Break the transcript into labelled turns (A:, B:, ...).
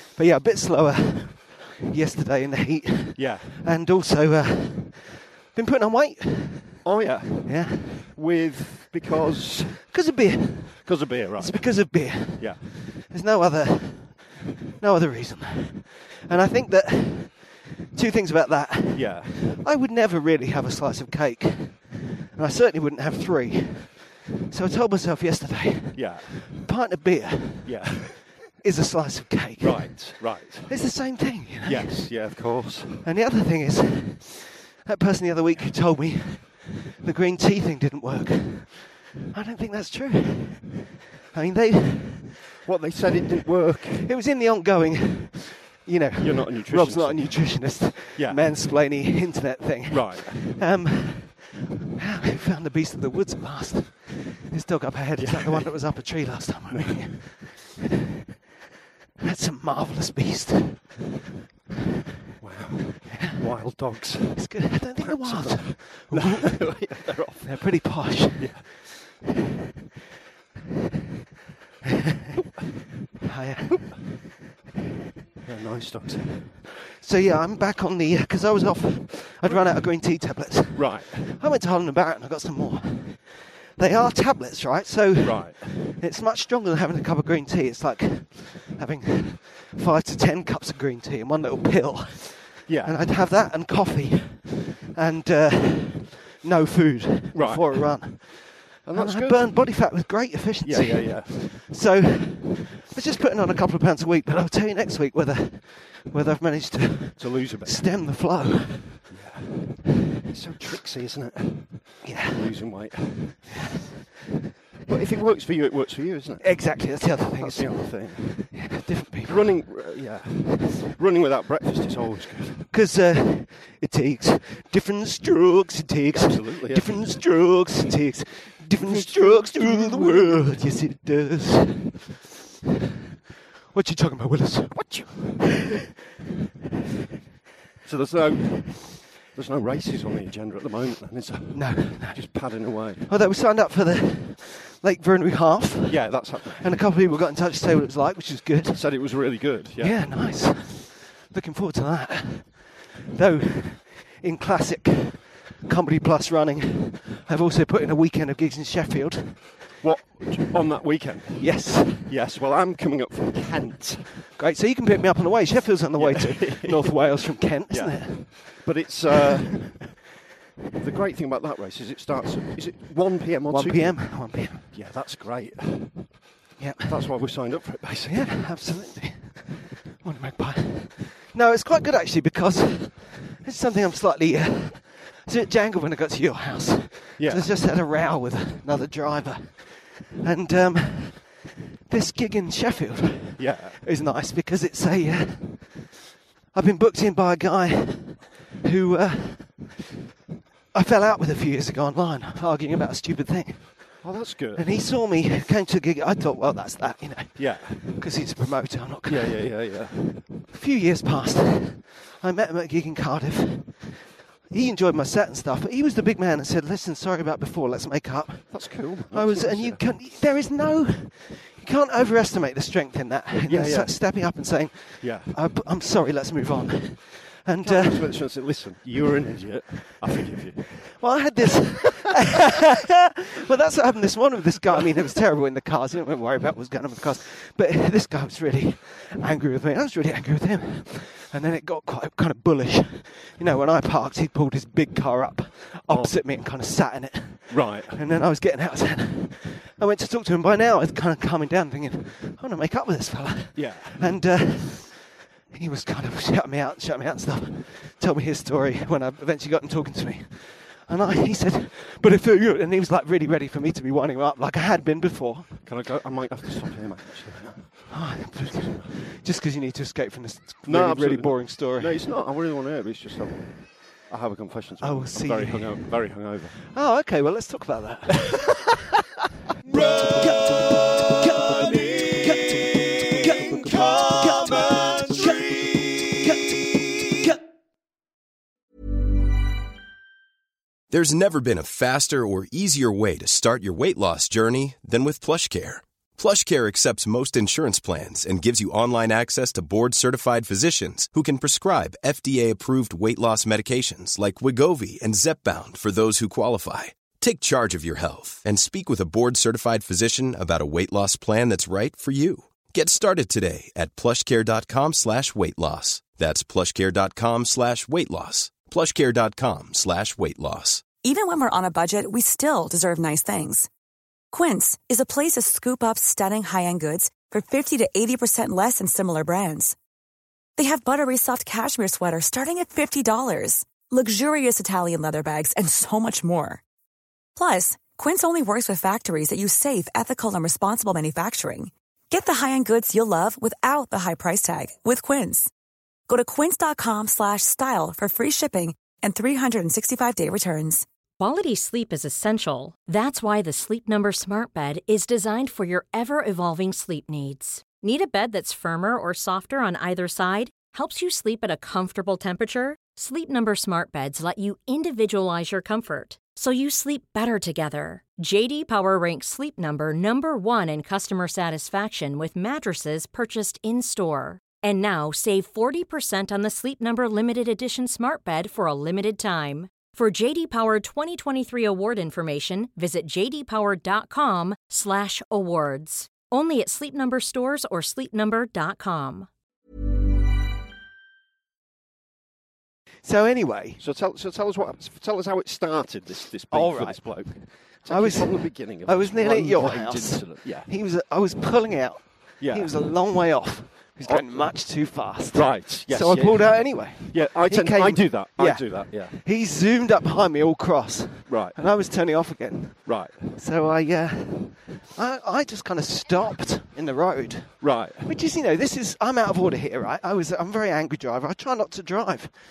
A: But yeah, a bit slower yesterday in the heat.
B: Yeah.
A: And also, uh, been putting on weight.
B: Oh yeah.
A: Yeah.
B: With because
A: Because of beer.
B: because of beer, right?
A: It's because of beer.
B: Yeah.
A: There's no other, no other reason. And I think that two things about that.
B: Yeah.
A: I would never really have a slice of cake, and I certainly wouldn't have three. So I told myself yesterday,
B: Yeah.
A: a pint of beer
B: Yeah.
A: is a slice of cake.
B: Right. Right.
A: It's the same thing. You know?
B: Yes. Yeah. Of course.
A: And the other thing is, that person the other week who told me the green tea thing didn't work. I don't think that's true. I mean, they
B: What they said it didn't work.
A: It was in the ongoing, you know.
B: You're not a nutritionist.
A: Rob's not a nutritionist.
B: Yeah.
A: Mansplaining internet thing.
B: Right.
A: Um, how we found the beast of the woods last. This dog up ahead is like the one that was up a tree last time I met you. That's a marvellous beast.
B: Wow. Wild dogs.
A: It's good. I don't think they're wild.
B: They're off.
A: They're pretty posh. I, uh,
B: They're nice dogs.
A: so yeah, I'm back on the because I was off. I'd run out of green tea tablets.
B: Right.
A: I went to Holland and Barrett and I got some more. They are tablets, right? So
B: Right.
A: it's much stronger than having a cup of green tea. It's like having five to ten cups of green tea in one little pill.
B: Yeah.
A: And I'd have that and coffee and uh, no food
B: Right.
A: before a run. And
B: And that's
A: I
B: good.
A: burn body fat with great efficiency.
B: Yeah. Yeah. Yeah.
A: So I was just putting on a couple of pounds a week, but I'll tell you next week whether whether I've managed to
B: To lose a bit.
A: stem the flow.
B: It's so tricksy, isn't it?
A: Yeah.
B: Losing weight. But if it works for you, it works for you, isn't it?
A: Exactly, that's the other thing.
B: That's
A: It's
B: the other thing.
A: different people.
B: Running, uh, yeah, running without breakfast is always good.
A: Because uh, it takes different strokes, it takes
B: Absolutely, yeah.
A: different strokes, it takes different strokes to rule the world. Yes, it does. What you talking about, Willis? What you?
B: So there's no, there's no races on the agenda at the moment, then, is there?
A: No, no.
B: Just padding away.
A: Although we signed up for the Lake Vernary half,
B: Yeah, that's happening.
A: and a couple of people got in touch to say what it was like, which is good.
B: Said it was really good. Yeah.
A: Yeah, nice. Looking forward to that. Though, in classic Comedy Plus running, I've also put in a weekend of gigs in Sheffield.
B: What on that weekend?
A: Yes.
B: Yes. Well, I'm coming up from Kent,
A: Great. So you can pick me up on the way. Sheffield's on the way to North Wales from Kent, isn't
B: Yeah.
A: it?
B: but it's uh, the great thing about that race is it starts. at- Is it 1 p.m. or
A: 1
B: 2
A: p.m. 1 p.m.
B: Yeah, that's great.
A: Yeah.
B: That's why we signed up for it, basically.
A: Yeah, absolutely. What a magpie. No, it's quite good actually because it's something I'm slightly. Uh, it's a bit jangled when I got to your house.
B: Yeah.
A: 'Cause I just had a row with another driver. And um, this gig in Sheffield
B: Yeah.
A: is nice because it's a. Uh, I've been booked in by a guy who uh, I fell out with a few years ago online, arguing about a stupid thing.
B: Oh, that's good.
A: And he saw me, came to a gig. I thought, well, that's that, you know,
B: Yeah.
A: because he's a promoter. I'm not going
B: Yeah, yeah, yeah, yeah.
A: a few years passed. I met him at a gig in Cardiff. He enjoyed my set and stuff, but he was the big man that said, "Listen, sorry about before. Let's make up."
B: That's cool.
A: I was, and you can. There is no, you can't overestimate the strength in that. in
B: Yeah,
A: s-
B: yeah.
A: Stepping up and saying,
B: Yeah.
A: I, Uh, "I'm sorry. Let's move on." And
B: Yeah,
A: uh,
B: that's what it shows. Listen, you were an idiot. I forgive you.
A: Well, I had this. well, that's what happened this morning with this guy. I mean, it was terrible in the cars. I didn't really worry about what was going on with the cars. But this guy was really angry with me. I was really angry with him. And then it got quite kind of bullish. You know, when I parked, he pulled his big car up opposite me and kind of sat in it.
B: Right.
A: And then I was getting out. I said- I went to talk to him. By now, I was kind of calming down, thinking, I'm going to make up with this fella.
B: Yeah.
A: And uh, he was kind of shouting me out, shouting me out and stuff. Told me his story when I eventually got him talking to me. And I, he said, but if you, and he was like really ready for me to be winding him up like I had been before.
B: Can I go? I might have to stop here, mate. actually.
A: Oh, just because you need to escape from this
B: No,
A: really, really
B: absolutely.
A: boring story.
B: No, it's not. I really want to hear it. It's just um, I have a confession to
A: I
B: make.
A: will
B: I'm
A: see
B: Very
A: you.
B: hungover. Very hungover.
A: Oh, okay, well, let's talk about that.
C: There's never been a faster or easier way to start your weight loss journey than with PlushCare. PlushCare accepts most insurance plans and gives you online access to board-certified physicians who can prescribe FDA-approved weight loss medications like Wigovi and Zepbound for those who qualify. Take charge of your health and speak with a board-certified physician about a weight loss plan that's right for you. Get started today at plushcare.com slash weight loss. That's plushcare.com slash weight loss. plushcare.com slash weight loss.
D: Even when we're on a budget, we still deserve nice things. Quince is a place to scoop up stunning high-end goods for 50 to 80% less than similar brands. They have buttery soft cashmere sweaters starting at $50, luxurious Italian leather bags, and so much more. Plus, Quince only works with factories that use safe, ethical, and responsible manufacturing. Get the high-end goods you'll love without the high price tag with Quince. Go to quince.com slash style for free shipping and 365-day returns.
E: Quality sleep is essential. That's why the Sleep Number Smart Bed is designed for your ever evolving sleep needs. Need a bed that's firmer or softer on either side? Helps you sleep at a comfortable temperature? Sleep Number Smart Beds let you individualize your comfort so you sleep better together. JD Power ranks Sleep Number number 1 in customer satisfaction with mattresses purchased in-store. And now save 40% on the Sleep Number limited edition Smart Bed for a limited time. For JD Power 2023 award information, visit jdpower.com/awards. Only at Sleep Number stores or sleepnumber.com.
A: so, anyway,
B: So tell, so tell us what, tell us how it started. This, this beef
A: All
B: for
A: right.
B: this bloke. Take
A: I
B: it
A: was-
B: from the beginning. Of
A: I was
B: this
A: nearly at
B: one
A: your
B: great
A: house.
B: incident. Yeah.
A: he was, I was pulling out.
B: Yeah.
A: He was a long way off. He was
B: Oh.
A: going much too fast.
B: Right. Yes.
A: so I
B: yeah,
A: pulled
B: yeah.
A: out anyway.
B: Yeah. I,
A: He
B: tend,
A: came-
B: I do that. I
A: Yeah.
B: do that. Yeah.
A: He zoomed up behind me all cross.
B: Right.
A: And I was turning off again.
B: Right.
A: So I, uh, I, I just kind of stopped in the road,
B: Right.
A: which is, you know, this is I'm out of order here, right? I was I'm a very angry driver. I try not to drive.